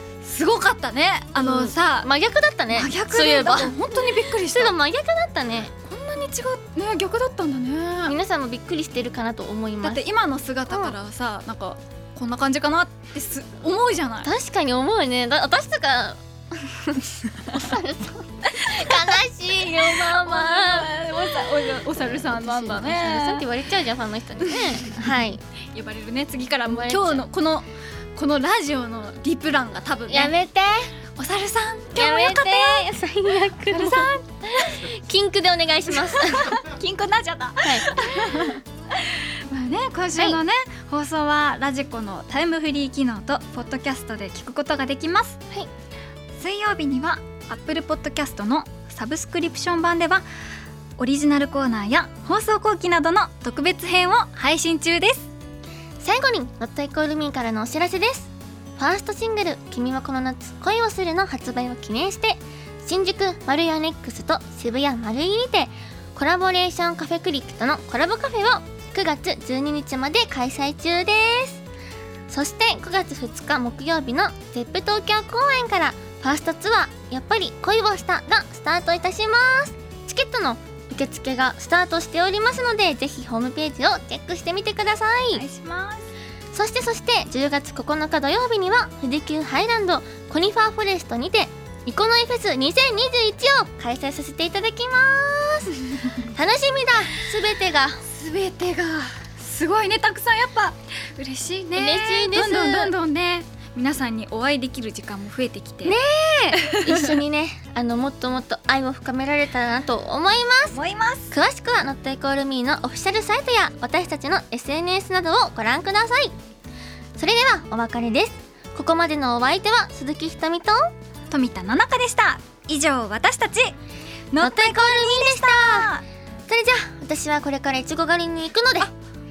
すごかったねあの、うんさ、真逆だったね真逆でそういえばだから本当にびっくり しそういえたば真逆だったねこんなに違うね逆だったんだね皆さんもびっくりしてるかなと思いだまっすて今の姿からはさ、なんかこんな感じかなってす思うじゃない確かに思うねだ私とかお猿さん悲しいよママお猿さんなんだお猿さんってね言われちゃうじゃんファンの人にねはい呼ばれるね次からもう呼ばれちゃう今日のこのこのラジオのリプランが多分ねやめてお猿さん今日やもよめかってた最悪お猿さんキンクでお願いし ます金庫になっちゃったはいまあね、今週のね、放送はラジコのタイムフリー機能とポッドキャストで聞くことができます。はい水曜日には Apple Podcast のサブスクリプション版ではオリジナルコーナーや放送後期などの特別編を配信中です最後に「Not Equal Me」からのお知らせですファーストシングル「君はこの夏恋をする」の発売を記念して新宿マルヤネックスと渋谷マルイにてコラボレーションカフェクリックとのコラボカフェを9月12日まで開催中ですそして9月2日木曜日の ZEP 東京公演からファーストツアー「やっぱり恋をした」がスタートいたしますチケットの受付がスタートしておりますのでぜひホームページをチェックしてみてくださいいしますそしてそして10月9日土曜日には富士急ハイランドコニファーフォレストにてイコノイフェス2021を開催させていただきます楽しみだすべてがすべてがすごいねたくさんやっぱ嬉しいね嬉しいですどんどんどんどんね皆さんにお会いできる時間も増えてきてね一緒にねあのもっともっと愛を深められたらなと思います思います詳しくは「ノットイコールミーのオフィシャルサイトや私たちの SNS などをご覧くださいそれではお別れですここまでのお相手は鈴木ひとみと富田七香でした以上私たちノ乗ッっトイコールミーでしたそれじゃあ私はこれからいちご狩りに行くので